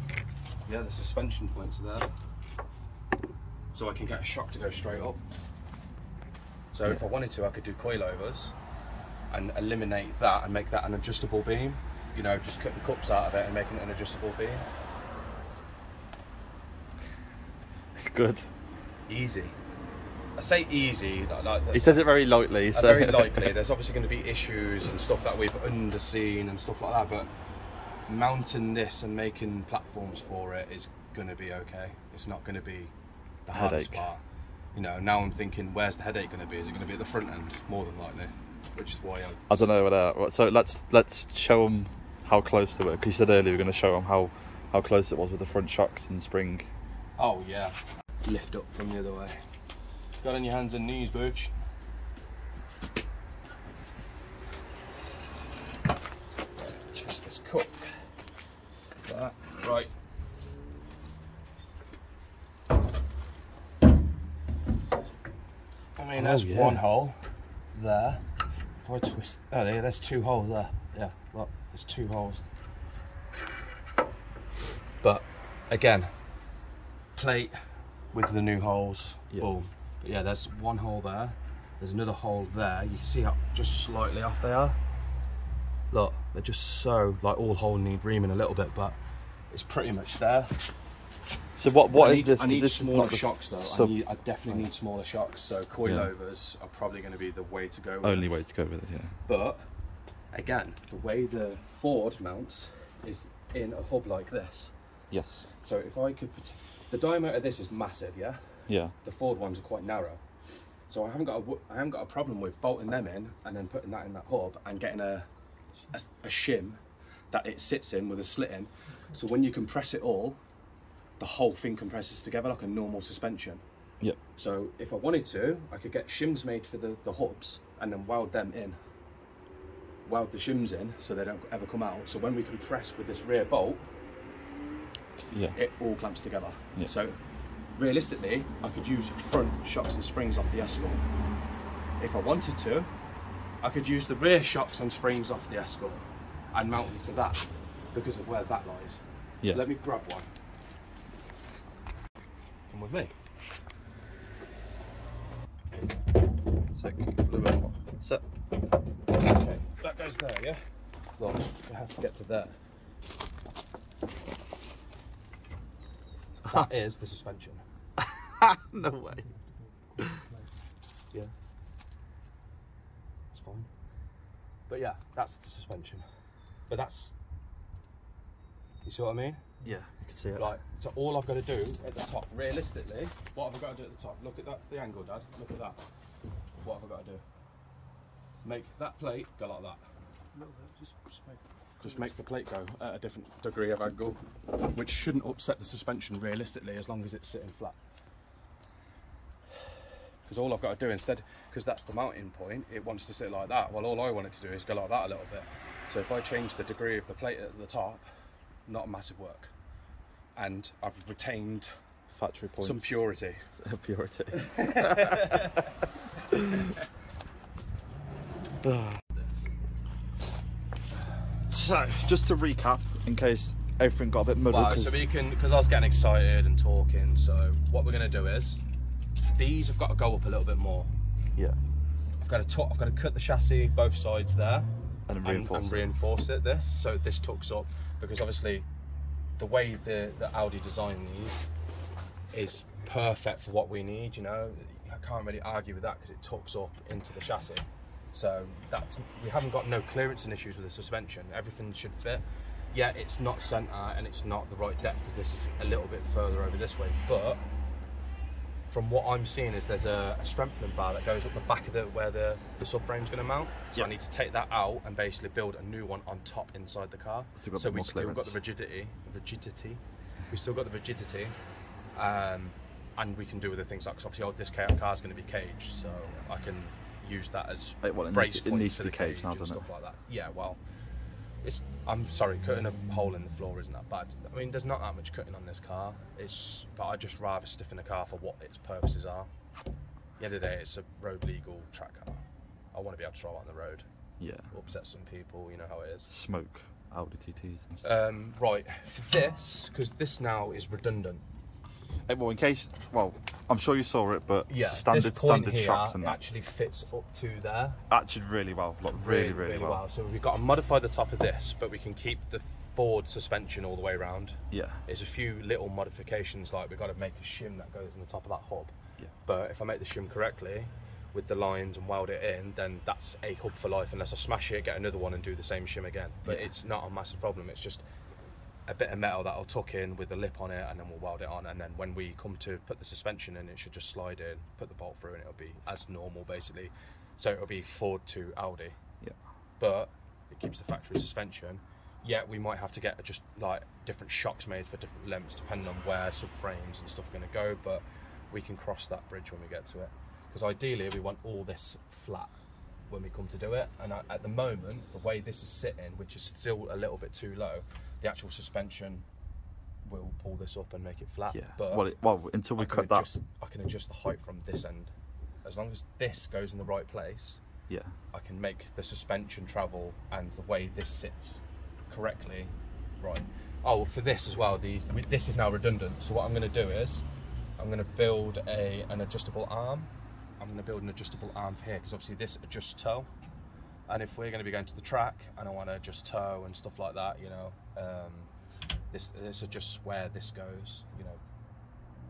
Yeah, the suspension points are there. so I can get a shock to go straight up. So if I wanted to, I could do coilovers and eliminate that and make that an adjustable beam. You know, just cut the cups out of it and making it an adjustable beam. It's good. Easy. I say easy. Like, like He says it very lightly. uh, So very likely. There's obviously going to be issues and stuff that we've underseen and stuff like that, but mounting this and making platforms for it is going to be okay. It's not going to be the hardest Headache. part. You know, now I'm thinking, where's the headache going to be? Is it going to be at the front end? More than likely, which is why I. I don't know what. Uh, so let's let's show them how close to it. Because you said earlier we are going to show them how how close it was with the front shocks and spring. Oh yeah. Lift up from the other way. Got on your hands and knees, Butch. Twist this cup. That. Right. I mean, Oh, there's yeah. one hole there. If I twist, oh, there, there's two holes there. Yeah, well, there's two holes. But again, plate with the new holes. Yeah. Boom. But yeah, there's one hole there. There's another hole there. You can see how just slightly off they are. Look, they're just so like all holes need reaming a little bit, but it's pretty much there. So what what I is need, this? I need this smaller shocks though. sub- I, need, I definitely need smaller shocks. So coilovers are probably going to be the way to go. With only this. way to go with it. Yeah. But again, the way the Ford mounts is in a hub like this. Yes. So if I could, put, the diameter of this is massive, yeah. Yeah. The Ford ones are quite narrow, so I haven't got a, I haven't got a problem with bolting them in and then putting that in that hub and getting a, a, a shim that it sits in with a slit in. So when you compress it all, the whole thing compresses together like a normal suspension. Yep. So if I wanted to, I could get shims made for the, the hubs and then weld them in. Weld the shims in so they don't ever come out. So when we compress with this rear bolt, Yeah. it all clamps together. Yeah. So realistically, I could use front shocks and springs off the Escort. If I wanted to, I could use the rear shocks and springs off the Escort and mount them to that because of where that lies. Yeah. Let me grab one. Come with me. Sick. A little bit more. So, Okay, that goes there, yeah? Look, it has to get to there. That is the suspension. no way. Yeah. It's fine. But yeah, that's the suspension. But that's. You see what I mean? Yeah, you can see it. Like, so all I've got to do at the top, realistically, what have I got to do at the top? Look at that, the angle, Dad. Look at that. What have I got to do? Make that plate go like that. No, just, just make Just make the plate go at a different degree of angle, which shouldn't upset the suspension realistically as long as it's sitting flat. Because all I've got to do instead, because that's the mounting point, it wants to sit like that. Well, all I want it to do is go like that a little bit. So if I change the degree of the plate at the top, not a massive work. And I've retained Factory points. some purity. purity. so, just to recap, in case everything got a bit muddled. Wow, so we can, because I was getting excited and talking, so what we're going to do is, these have got to go up a little bit more. yeah, I've got to I've got to cut the chassis both sides there and and, reinforce and it. reinforce it this so this tucks up because obviously the way the, the Audi designed these is perfect for what we need. You know, I can't really argue with that because it tucks up into the chassis. So that's we haven't got no clearancing issues with the suspension. Everything should fit. Yeah, it's not centre and it's not the right depth because this is a little bit further over this way, but from what I'm seeing is there's a, a strengthening bar that goes up the back of the where the, the subframe's going to mount. So I need to take that out and basically build a new one on top inside the car. So so we still got the rigidity, rigidity. We still got the rigidity, um, and we can do other things like 'cause obviously oh, this car is going to be caged, so I can use that as Uh, well, it brace needs points to the be caged cage now, and doesn't it? stuff like that. Yeah, well, it's. I'm sorry, cutting a hole in the floor isn't that bad. I mean, there's not that much cutting on this car. It's, but I'd just rather stiffen a car for what its purposes are. The end of the day, it's a road legal track car. I want to be able to drive it on the road, Yeah, upset some people. You know how it is. smoke Audi TTs. And stuff. Um, right, for this, because this now is redundant. Well, in case, well, I'm sure you saw it, but Yeah, standard standard here and that actually fits up to there. actually really well, like really really, well. well. So we've got to modify the top of this, but we can keep the Ford suspension all the way around. Yeah, There's a few little modifications, like we've got to make a shim that goes in the top of that hub. Yeah. But if I make the shim correctly, with the lines and weld it in, then that's a hub for life. Unless I smash it, get another one, and do the same shim again. But Yeah. it's not a massive problem. It's just a bit of metal that I'll tuck in with a lip on it, and then we'll weld it on. And then when we come to put the suspension in, it should just slide in, put the bolt through, and it'll be as normal basically. So it'll be Ford to Audi. Yeah. But it keeps the factory suspension. Yet we might have to get just like different shocks made for different lengths depending on where subframes and stuff are going to go. But we can cross that bridge when we get to it. Because ideally we want all this flat when we come to do it. And at the moment, the way this is sitting, which is still a little bit too low, the actual suspension will pull this up and make it flat. yeah. But well, it, well, until we I cut that, I can adjust the height from this end. As long as this goes in the right place, yeah, I can make the suspension travel and the way this sits correctly. Right. Oh, for this as well, these this is now redundant. So what I'm going to do is, I'm going to build a an adjustable arm. I'm going to build an adjustable arm for here because obviously this adjusts toe. And if we're going to be going to the track and I want to just tow and stuff like that, you know, um, this this just where this goes. You know,